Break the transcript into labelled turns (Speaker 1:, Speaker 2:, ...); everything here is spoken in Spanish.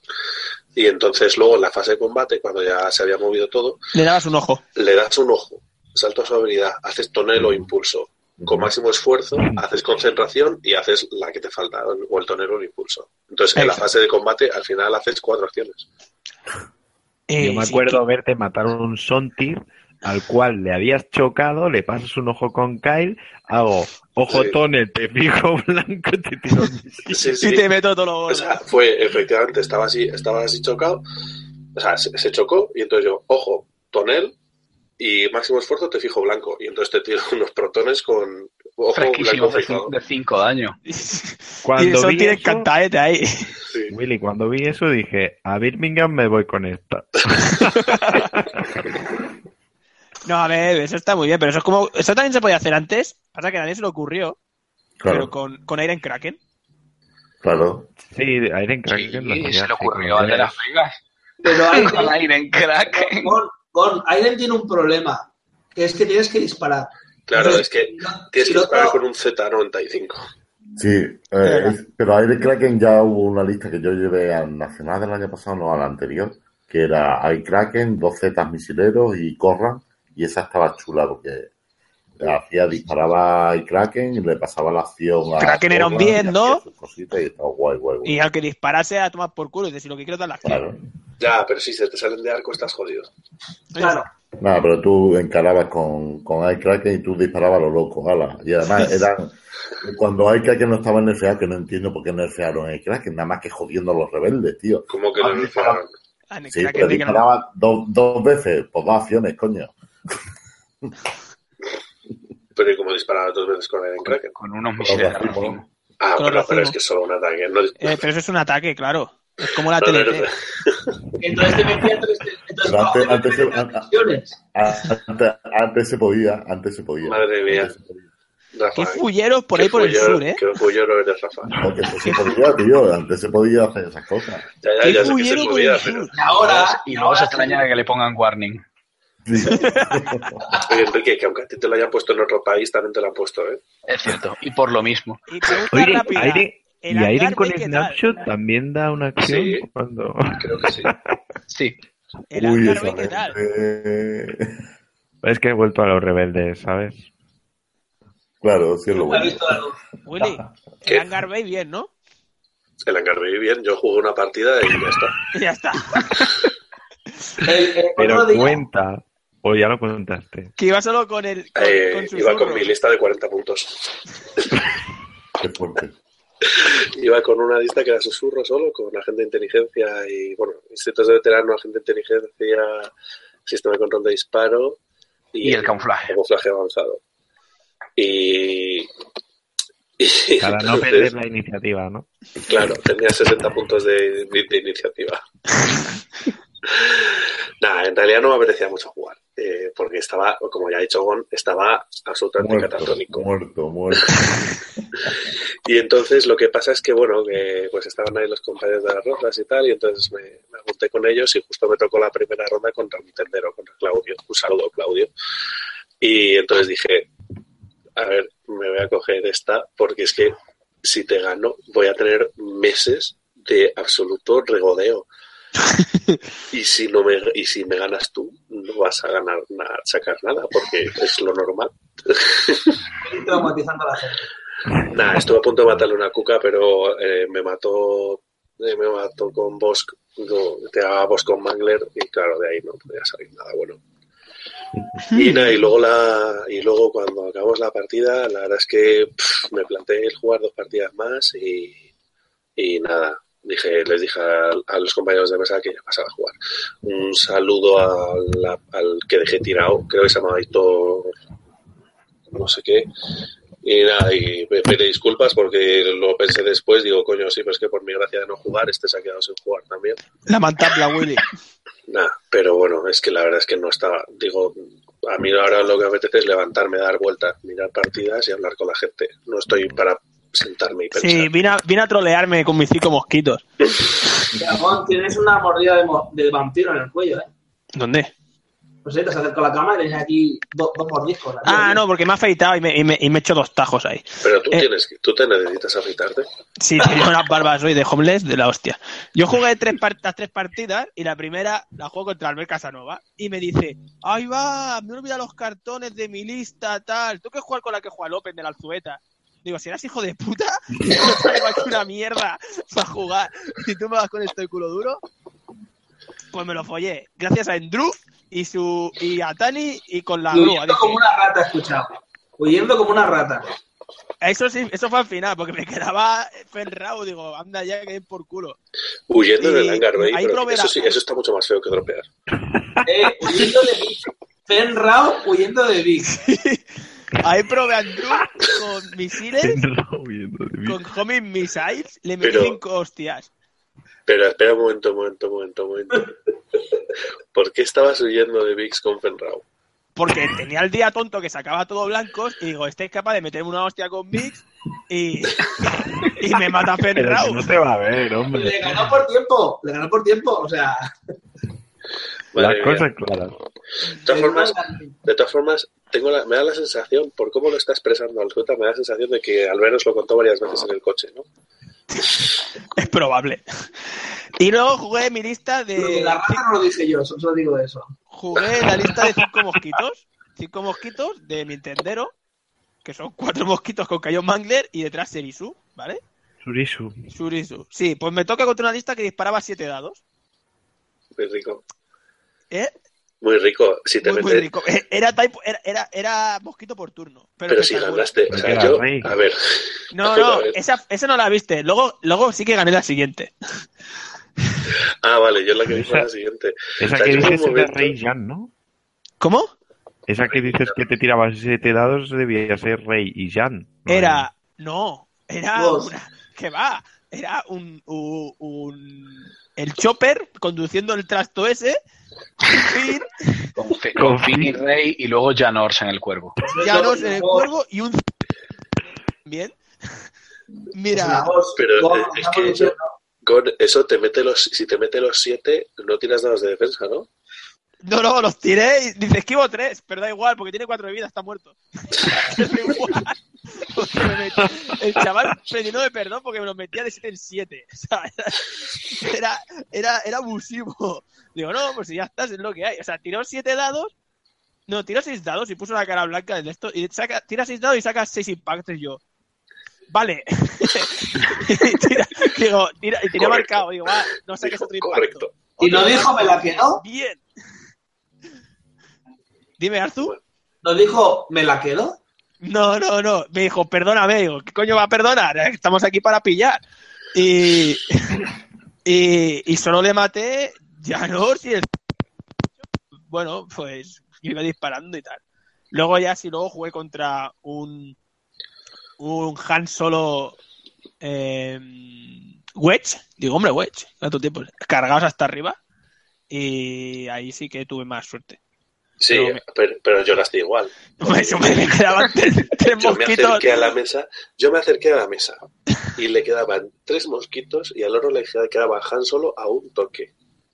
Speaker 1: Y entonces luego en la fase de combate, cuando ya se había movido todo,
Speaker 2: Le dabas un ojo.
Speaker 1: le das un ojo, salto a su habilidad, haces tonel o impulso. Con máximo esfuerzo, haces concentración y haces la que te falta, o el tonel o el impulso. Entonces, en la
Speaker 2: Exacto.
Speaker 1: fase de combate, al final haces cuatro acciones.
Speaker 2: Eh,
Speaker 3: Yo me
Speaker 2: sí,
Speaker 3: acuerdo verte matar un Sontir al cual le habías chocado, le pasas un ojo con Kyle, hago ojo
Speaker 1: Sí.
Speaker 3: tonel, te pico blanco, te tiro un misil.
Speaker 1: Sí,
Speaker 2: Sí,
Speaker 1: sí.
Speaker 2: te meto todo lo
Speaker 1: O
Speaker 2: gordo.
Speaker 1: sea, fue efectivamente, estaba así, estaba así chocado. O sea, se, se chocó y entonces yo, ojo, tonel y máximo esfuerzo te fijo blanco. Y entonces te tiro unos protones con ojo blanco
Speaker 4: Fresquísimos de
Speaker 1: fijado.
Speaker 4: cin- de 5 daños.
Speaker 2: y
Speaker 3: Cuando
Speaker 2: eso
Speaker 3: vi
Speaker 2: tiene
Speaker 3: eso-
Speaker 2: cantaete ahí.
Speaker 1: Sí.
Speaker 3: Willy, cuando vi eso dije, a Birmingham me voy con esta.
Speaker 2: No, a ver, eso está muy bien, pero eso es como. Eso también se podía hacer antes. Pasa que a nadie se le ocurrió, pero
Speaker 5: Claro,
Speaker 2: con, con Iron Kraken.
Speaker 5: claro.
Speaker 3: Sí, Iron Kraken lo
Speaker 4: Sí, se
Speaker 3: hacía
Speaker 4: le
Speaker 3: así, ¿eh?
Speaker 4: ocurrió
Speaker 3: cuando
Speaker 4: al de
Speaker 3: era-
Speaker 4: Las Vegas.
Speaker 6: Pero hay
Speaker 4: Con Aiden Crack.
Speaker 6: Gon, Gon, Aiden tiene un problema, que es que tienes que disparar.
Speaker 1: Claro,
Speaker 6: Entonces,
Speaker 1: es que
Speaker 6: no-
Speaker 1: tienes
Speaker 6: si
Speaker 1: que
Speaker 6: lo
Speaker 1: disparar
Speaker 6: otro-
Speaker 1: con un Z95.
Speaker 5: Sí, eh, es- pero Iron Kraken ya hubo una lista que yo llevé al Nacional del año pasado, no al anterior, que era Iron Kraken, dos Zetas misileros y Corran, y esa estaba chula porque hacía, disparaba el Kraken y le pasaba la acción a.
Speaker 2: Kraken era un
Speaker 5: Portland y
Speaker 2: 10, ¿no?
Speaker 5: hacía sus cositas y estaba guay, guay, guay.
Speaker 2: Y al que disparase a tomar por culo, es decir, lo que quiero es dar la acción.
Speaker 5: Claro.
Speaker 1: Ya, pero si se te salen de arco estás jodido.
Speaker 6: Claro.
Speaker 5: Nada, pero tú encarabas con, con Ice Kraken y tú disparabas a lo loco, ala. Y además eran. Cuando Ice Kraken no estaba nerfeado, que no entiendo por qué nerfearon a Ice Kraken, nada más que jodiendo a los rebeldes, tío.
Speaker 1: Como que no
Speaker 5: Ah,
Speaker 1: anunciaron.
Speaker 2: Ah, ni
Speaker 5: Sí,
Speaker 2: crack,
Speaker 5: pero
Speaker 2: ni que no.
Speaker 5: disparaba dos, dos veces, por dos acciones, coño.
Speaker 1: Pero ¿y como disparaba dos veces con el Kraken?
Speaker 4: Con unos
Speaker 5: Por
Speaker 4: misiles
Speaker 5: dos
Speaker 4: de
Speaker 5: racimos.
Speaker 4: racimo.
Speaker 1: Ah,
Speaker 2: Con
Speaker 1: pero,
Speaker 2: racimo.
Speaker 1: pero es que es solo un ataque. No,
Speaker 2: Eh, pero eso es un ataque, claro. Es como la eh.
Speaker 1: no, no,
Speaker 2: TNT.
Speaker 1: no.
Speaker 6: Entonces te metía tres. Entonces,
Speaker 5: Pero antes-
Speaker 6: no,
Speaker 5: antes-
Speaker 6: tres
Speaker 5: antes-
Speaker 6: acciones.
Speaker 5: Antes, antes se podía, antes se podía.
Speaker 1: Madre mía.
Speaker 5: Antes se podía.
Speaker 1: Rafa, ¿eh?
Speaker 2: Qué fulleros por
Speaker 1: qué
Speaker 2: ahí por el
Speaker 1: fullero-
Speaker 2: sur, ¿eh?
Speaker 1: Qué fullero eres, Rafa.
Speaker 5: Porque antes se podía, tío, antes se podía hacer esas cosas.
Speaker 1: Ya, ya,
Speaker 2: Qué
Speaker 1: ya sé que se
Speaker 2: fullero por
Speaker 1: podía,
Speaker 2: el
Speaker 1: pero...
Speaker 2: sur.
Speaker 6: Y ahora.
Speaker 4: Y luego se extraña que le pongan warning.
Speaker 5: Sí.
Speaker 1: Oye, Enrique, que aunque a ti te lo hayan puesto en otro país, también te lo han puesto, ¿eh?
Speaker 4: Es cierto. Y por lo mismo.
Speaker 2: Y pregunta
Speaker 3: Oye,
Speaker 2: rápida.
Speaker 3: Airen-
Speaker 2: el
Speaker 3: y Airen
Speaker 2: hangar
Speaker 3: con
Speaker 2: B, ¿qué tal?
Speaker 3: Snapshot también da una acción
Speaker 1: Sí.
Speaker 3: cuando...
Speaker 1: Creo que sí.
Speaker 4: Sí.
Speaker 2: El hangar
Speaker 5: esa
Speaker 2: B, ¿qué tal?
Speaker 5: gente.
Speaker 3: Es que he vuelto a los rebeldes, ¿sabes?
Speaker 5: Claro, sí es lo
Speaker 6: ¿Has
Speaker 5: bueno.
Speaker 6: visto algo?
Speaker 2: Willy,
Speaker 1: ¿Qué?
Speaker 2: el hangar B bien, ¿no?
Speaker 1: El Angarbi bien, yo jugué una partida y ya está.
Speaker 2: Y ya está.
Speaker 6: El- el
Speaker 1: Pues
Speaker 3: Pero
Speaker 6: otro día-
Speaker 3: cuenta, o ya lo contaste.
Speaker 2: Que iba solo con el con,
Speaker 1: Eh,
Speaker 2: con sus
Speaker 1: iba con
Speaker 2: zurros.
Speaker 1: mi lista de 40 puntos.
Speaker 5: Qué fuerte.
Speaker 1: Iba con una lista que era susurro solo, con agente de inteligencia y, bueno, instintos de veterano, agente de inteligencia, sistema de control de disparo
Speaker 4: Y el camuflaje.
Speaker 1: camuflaje avanzado. Y. y
Speaker 3: Para no
Speaker 1: entonces,
Speaker 3: perder la iniciativa, ¿no?
Speaker 1: Claro, tenía 60 puntos de, de- de iniciativa. Nada, en realidad no me apetecía mucho jugar, eh, porque estaba, como ya ha dicho Gon, estaba absolutamente
Speaker 5: Muerto,
Speaker 1: catatónico.
Speaker 5: muerto, muerto.
Speaker 1: Y entonces lo que pasa es que, bueno, que pues estaban ahí los compañeros de las rojas y tal, y entonces me, me junté con ellos y justo me tocó la primera ronda contra un tendero, contra Claudio. Un saludo, Claudio. Y entonces dije, a ver, me voy a coger esta, porque es que si te gano voy a tener meses de absoluto regodeo. y si no me y si me ganas tú no vas a ganar nada, sacar nada porque es lo normal
Speaker 6: traumatizando a la gente.
Speaker 1: Nah, estuve a punto de matarle una cuca, pero eh, me mató eh, me mató con Bosch, no, te daba Bosch con Mangler y claro, de ahí no podía salir nada bueno. Y nada, y luego la y luego cuando acabamos la partida, la verdad es que pff, me planteé el jugar dos partidas más y, y nada. Dije, les dije a, a los compañeros de mesa que ya pasaba a jugar. Un saludo a la- al que dejé tirado, creo que se llamaba Héctor no sé qué, y nada, y me pedí disculpas porque lo pensé después, digo, coño, sí, pero es que por mi gracia de no jugar, este se ha quedado sin jugar también.
Speaker 2: La mantapla, Willy.
Speaker 1: Nada, pero bueno, es que la verdad es que no estaba, digo, a mí ahora lo que me apetece es levantarme, dar vueltas, mirar partidas y hablar con la gente. No estoy para sentarme y pensar.
Speaker 2: Sí, vine a, vine a trolearme con mis cinco mosquitos.
Speaker 6: Ramón, tienes una mordida de, mo- de vampiro en el cuello, ¿eh?
Speaker 2: ¿Dónde?
Speaker 6: No sé, te has acercado a la cámara y tienes aquí dos, dos mordiscos. aquí,
Speaker 2: Ah,
Speaker 6: aquí.
Speaker 2: no, porque me ha afeitado y me, y me, y me he hecho dos tajos ahí.
Speaker 1: Pero tú
Speaker 2: Eh.
Speaker 1: tienes que- tú te necesitas afeitarte.
Speaker 2: Sí, tengo unas barbas hoy de homeless de la hostia. Yo jugué tres par- las tres partidas y la primera la juego contra Albert Casanova y me dice, ahí va, me olvida los cartones de mi lista, tal. ¿Tú que jugar con la que juega López de la Alzueta? Digo, si eras hijo de puta, no traigo aquí una mierda para jugar. Si tú me vas con esto de culo duro, pues me lo follé. Gracias a Andrew y su y a Tani y con la
Speaker 6: Y
Speaker 2: grúa.
Speaker 6: huyendo
Speaker 2: dije.
Speaker 6: como una rata, he escuchado. Huyendo como una rata.
Speaker 2: Eso sí, eso fue al final, porque me quedaba ferrado. Digo, anda ya, que den por culo.
Speaker 1: Huyendo
Speaker 2: Y
Speaker 1: del hangar, Bay,
Speaker 2: ahí
Speaker 1: pero
Speaker 2: probé
Speaker 1: eso
Speaker 2: la-
Speaker 1: sí, eso está mucho más feo que tropear.
Speaker 6: Eh, huyendo de Big. Fen Rao huyendo de Big.
Speaker 2: Ahí probé a Andrew con misiles,
Speaker 3: Con-
Speaker 2: con homing missiles, le metí
Speaker 1: Pero-
Speaker 2: cinco hostias.
Speaker 1: Pero espera un momento, un momento, un momento, un momento. ¿Por qué estabas huyendo de Vix con Fenrau?
Speaker 2: Porque tenía el día tonto que sacaba todo blancos y digo, este es capaz de meterme una hostia con Mix y, y me mata
Speaker 3: Pero si
Speaker 2: Fenrau.
Speaker 3: no se va a ver,
Speaker 6: Le
Speaker 3: hombre.
Speaker 6: ganó por tiempo, le ganó por tiempo. O sea,
Speaker 1: Madre
Speaker 3: Las
Speaker 1: mía.
Speaker 3: cosas claras.
Speaker 1: De todas formas,
Speaker 6: le
Speaker 1: De todas formas, tengo la- me da la sensación, por cómo lo está expresando Alzueta, me da la sensación de que Albert os lo contó varias veces en el coche, ¿no?
Speaker 2: Es probable. Y luego jugué mi lista
Speaker 6: Lo de
Speaker 2: de.
Speaker 6: la rata no lo dije yo, solo digo eso.
Speaker 2: Jugué la lista de cinco mosquitos cinco mosquitos de Nintendero, que son cuatro mosquitos con Cayo Mangler y detrás Serisu, ¿vale?
Speaker 3: Surisu.
Speaker 2: Surisu. Sí, pues me toca contra una lista que disparaba siete dados.
Speaker 1: Muy rico.
Speaker 2: ¿Eh?
Speaker 1: Muy rico. Si te
Speaker 2: Muy, muy
Speaker 1: metes-
Speaker 2: rico. Eh, Era, type- era, era, era mosquito por turno. Pero,
Speaker 1: Pero
Speaker 2: que
Speaker 1: si
Speaker 2: está bueno.
Speaker 1: ganaste. O sea,
Speaker 3: Venga,
Speaker 1: yo.
Speaker 3: rey.
Speaker 1: A ver.
Speaker 2: No,
Speaker 1: Pero, a
Speaker 2: no,
Speaker 1: ver.
Speaker 2: esa, esa no la viste. Luego, luego sí que gané la siguiente.
Speaker 1: Ah, vale, yo la que dije fue la siguiente.
Speaker 3: Esa
Speaker 1: O sea,
Speaker 3: que
Speaker 1: yo hubo un
Speaker 3: dices es de
Speaker 1: momento-
Speaker 3: Rey Jan, ¿no?
Speaker 2: ¿Cómo?
Speaker 3: Esa que dices que te tirabas siete dados debía ser Rey y Jan. ¿no?
Speaker 2: Era. No, era
Speaker 6: Vos.
Speaker 2: Ah, una. Que va. Era un, u- un- El chopper conduciendo el trasto ese. Pin,
Speaker 4: Con, Fe- con Finn y Rey y luego Jan Ors en el cuervo.
Speaker 2: Llanos en el cuervo y un. Bien.
Speaker 6: Pues
Speaker 2: Mira.
Speaker 1: Pero es- es que eso- Con eso te mete los. Si te mete los siete, no tiras dados de defensa, ¿no?
Speaker 2: No, no, los tiré y dice esquivo tres, pero da igual, porque tiene cuatro de vida, está muerto. da igual. Porque me metí- el chaval me llenó de perdón porque me lo metía de 7 en 7. O sea, era, era, era abusivo. Digo, no, pues si ya estás, es lo que hay. O sea, tiró siete dados. No, tiró seis dados y puso la cara blanca en esto. Y saca, tira seis dados y saca seis impactos. Y yo, vale. y tira, digo, tira, y tenía
Speaker 1: Correcto.
Speaker 2: marcado. Digo, ah, no saques
Speaker 1: Dijo,
Speaker 2: otro impacto.
Speaker 1: correcto.
Speaker 6: Y no
Speaker 2: Otro
Speaker 6: dijo
Speaker 2: impacto.
Speaker 6: me la que no.
Speaker 2: Bien. Dime, Arzu.
Speaker 6: Nos dijo, ¿me la quedo?
Speaker 2: No, no, no. Me dijo, perdóname. Digo, ¿qué coño va a perdonar? Eh, Estamos aquí para pillar. Y, y, y solo le maté Janos y el... Bueno, pues iba disparando y tal. Luego ya, si luego jugué contra un, un Han Solo eh, Wedge. Digo, hombre, Wedge. ¿Cuánto tiempo? Cargados hasta arriba. Y ahí sí que tuve más suerte.
Speaker 1: Sí,
Speaker 2: Pero me-
Speaker 1: pero, pero lloraste igual.
Speaker 2: Pues yo me me quedaban tres, tres
Speaker 1: Yo me
Speaker 2: mosquitos.
Speaker 1: acerqué a la mesa, yo me acerqué a la mesa y le quedaban tres mosquitos y al oro le quedaba Han solo a un toque.